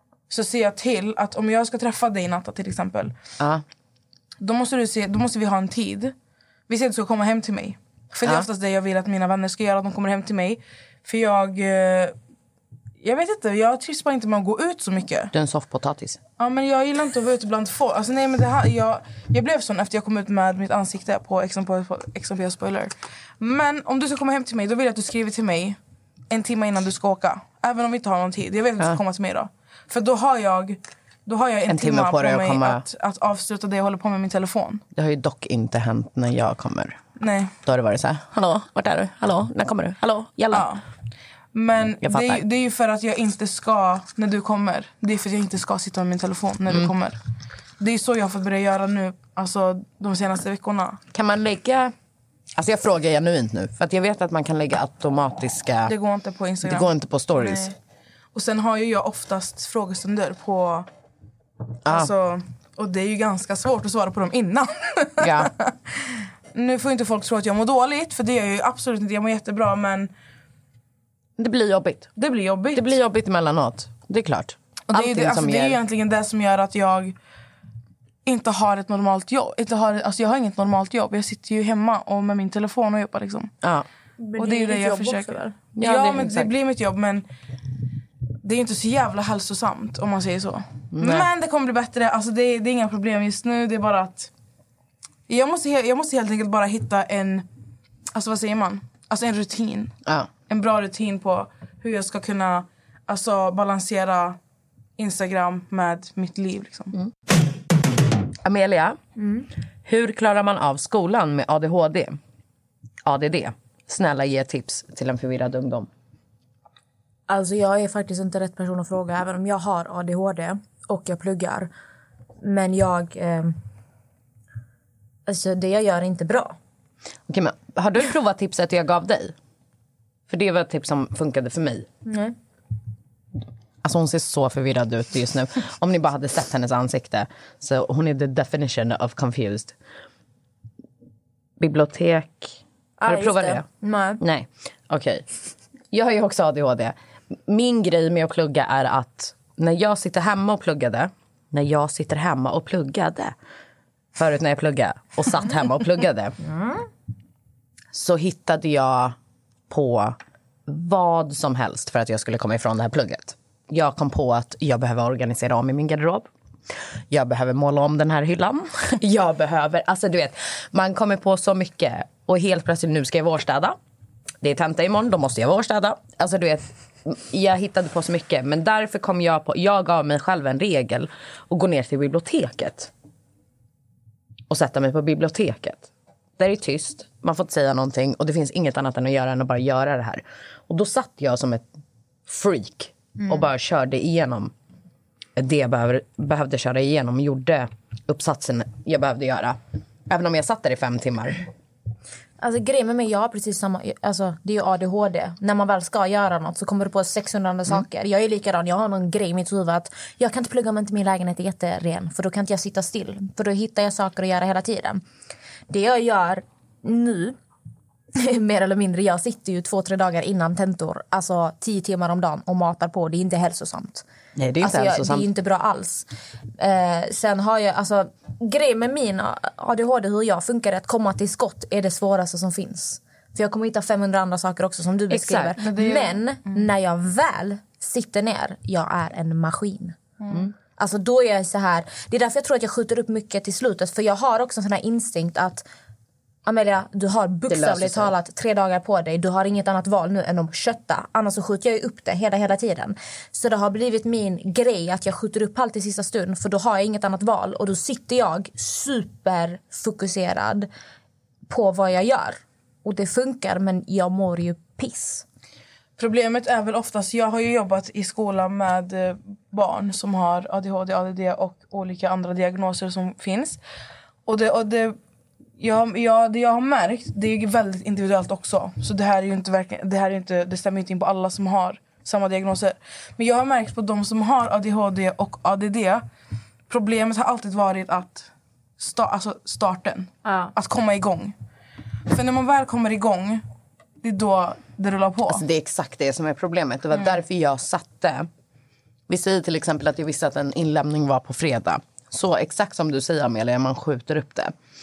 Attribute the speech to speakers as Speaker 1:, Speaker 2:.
Speaker 1: så ser jag till att om jag ska träffa dig Natta till exempel
Speaker 2: Ja.
Speaker 1: då måste, du se, då måste vi ha en tid. Vi säger att du ska komma hem till mig. För det är oftast det jag vill att mina vänner ska göra, att de kommer hem till mig. För jag... eh, Jag vet inte, jag trivs bara inte med att gå ut så mycket.
Speaker 2: Du är en soffpotatis.
Speaker 1: Ja, men jag gillar inte att vara ute bland folk. Alltså, nej, men det här, jag, jag blev sån efter jag kom ut med mitt ansikte på XMP Spoiler. Men om du ska komma hem till mig, då vill jag att du skriver till mig en timme innan du ska åka. Även om vi inte har någon tid. Jag vet att du ska komma till mig då. För då har jag, då har jag en,
Speaker 2: En timme på dig att
Speaker 1: mig
Speaker 2: komma.
Speaker 1: att, att avsluta det jag håller på med min telefon.
Speaker 2: Det har ju dock inte hänt när jag kommer.
Speaker 1: Nej.
Speaker 2: Då har det varit så här, hallå, vart är du? Hallå, när kommer du? Hallå, jalla.
Speaker 1: Ja. Men det
Speaker 2: Jag
Speaker 1: är,
Speaker 2: fattar.
Speaker 1: ju- det är ju för att jag inte ska, när du kommer. Det är för att jag inte ska sitta med min telefon när
Speaker 2: Mm.
Speaker 1: du kommer. Det är så jag har fått börja göra nu, alltså de senaste veckorna.
Speaker 2: Kan man lägga... Alltså jag frågar genuint nu, för att jag vet att man kan lägga automatiska...
Speaker 1: Det går inte på Instagram.
Speaker 2: Det går inte på stories.
Speaker 1: Nej. Och sen har ju jag oftast frågestunder på...
Speaker 2: Ah.
Speaker 1: Alltså, och det är ju ganska svårt att svara på dem innan.
Speaker 2: Ja.
Speaker 1: nu får ju inte folk tro att jag mår dåligt, för det gör jag ju absolut inte. Jag mår jättebra, men
Speaker 2: Det blir jobbigt.
Speaker 1: Det blir jobbigt.
Speaker 2: Det blir jobbigt emellanåt. Det är klart.
Speaker 1: Och det, är, ju
Speaker 2: Allting
Speaker 1: det, alltså,
Speaker 2: som
Speaker 1: det är
Speaker 2: ger-
Speaker 1: egentligen det som gör att jag inte har ett normalt jobb. Inte har, alltså, jag har inget normalt jobb. Jag sitter ju hemma och med min telefon och jobbar. Liksom.
Speaker 2: ja.
Speaker 1: Och det är ju det jag försöker.
Speaker 2: Ja,
Speaker 1: Ja,
Speaker 2: det är
Speaker 1: men det
Speaker 2: exakt.
Speaker 1: blir mitt jobb men det är inte så jävla hälsosamt om man säger så. Men det kommer bli bättre. Alltså det, är- det är inga problem just nu. Det är bara att jag måste, he- jag måste helt enkelt bara hitta en, alltså vad säger man? Alltså en rutin.
Speaker 2: Ja.
Speaker 1: En bra rutin på hur jag ska kunna alltså, balansera Instagram med mitt liv. Liksom.
Speaker 2: Amelia,
Speaker 1: Mm.
Speaker 2: hur klarar man av skolan med ADHD? ADD? Snälla ge tips till en förvirrad ungdom.
Speaker 3: Alltså jag är faktiskt inte rätt person att fråga även om jag har ADHD och jag pluggar. Men jag... Eh, alltså det jag gör är inte bra.
Speaker 2: Okej, men har du provat tipset jag gav dig? För det var ett tips som funkade för mig.
Speaker 3: Nej.
Speaker 2: Alltså hon ser så förvirrad ut just nu. Om ni bara hade sett hennes ansikte. Så hon är the definition of confused. Bibliotek. Har du provat det?
Speaker 3: Nej.
Speaker 2: Nej, okej. Jag har ju också ADHD. Min grej med att plugga är att när jag sitter hemma och pluggade, när jag sitter hemma och pluggade, förut när jag pluggade och satt hemma och pluggade, så hittade jag på vad som helst för att jag skulle komma ifrån det här plugget. Jag kom på att jag behöver organisera om i min garderob. Jag behöver måla om den här hyllan. Jag behöver... Alltså du vet, man kommer på så mycket. Och helt plötsligt, nu ska jag vårstäda. Det är tenta imorgon, då måste jag vårstäda. Alltså du vet, jag hittade på så mycket. Men därför kom jag på... Jag gav mig själv en regel och gå ner till biblioteket och sätta mig på biblioteket. Där det är tyst, man får inte säga någonting och det finns inget annat än att göra än att bara göra det här. Och då satt jag som ett freak och bara körde igenom det jag behöver, behövde köra igenom och gjorde uppsatsen jag behövde göra. Även om jag satt där i fem timmar.
Speaker 3: Alltså grejen med mig, jag har precis samma... Alltså det är ju ADHD. När man väl ska göra något så kommer du på
Speaker 2: Mm.
Speaker 3: 600 andra saker. Jag är likadan, jag har någon grej i mitt huvud att jag kan inte plugga om inte min lägenhet är jätteren. För då kan inte jag sitta still. För då hittar jag saker att göra hela tiden. Det jag gör nu mer eller mindre. Jag sitter ju två, tre dagar innan tentor, alltså tio timmar om dagen och matar på. Det är inte hälsosamt.
Speaker 2: Nej, det är inte
Speaker 3: alltså, jag-
Speaker 2: hälsosamt.
Speaker 3: Det är inte bra alls. Eh, sen har jag, alltså grejen med min ADHD, hur jag funkar, är att komma till skott är det svåraste som finns. För jag kommer hitta 500 andra saker också som du beskriver.
Speaker 2: Exakt,
Speaker 3: Men, när jag väl sitter ner, jag är en maskin. Alltså då är jag så här, det är därför jag tror att jag skjuter upp mycket till slutet. För jag har också en sån här instinkt att Amelia, du har
Speaker 2: löser
Speaker 3: bokstavligt
Speaker 2: sig.
Speaker 3: talat tre dagar på dig. Du har inget annat val nu än att kötta. Annars så skjuter jag ju upp det hela, hela tiden. Så det har blivit min grej att jag skjuter upp allt i sista stund för då har jag inget annat val och då sitter jag superfokuserad på vad jag gör. Och det funkar men jag mår ju piss.
Speaker 1: Problemet är väl oftast, jag har ju jobbat i skolan med eh, barn som har ADHD, ADD och olika andra diagnoser som finns. Och det, och det, jag, jag, det jag har märkt, det är ju väldigt individuellt också. Så det här är ju inte, verkligen, det här är ju inte, det stämmer ju inte in på alla som har samma diagnoser. Men jag har märkt på de som har ADHD och ADD, problemet har alltid varit att sta, alltså starten, att komma igång. För när man väl kommer igång, det är då det rullar på.
Speaker 2: Alltså, det är exakt det som är problemet. Det var därför jag satte... Vi säger till exempel att jag visste att en inlämning var på fredag. Så exakt som du säger, Amelia, man skjuter upp det.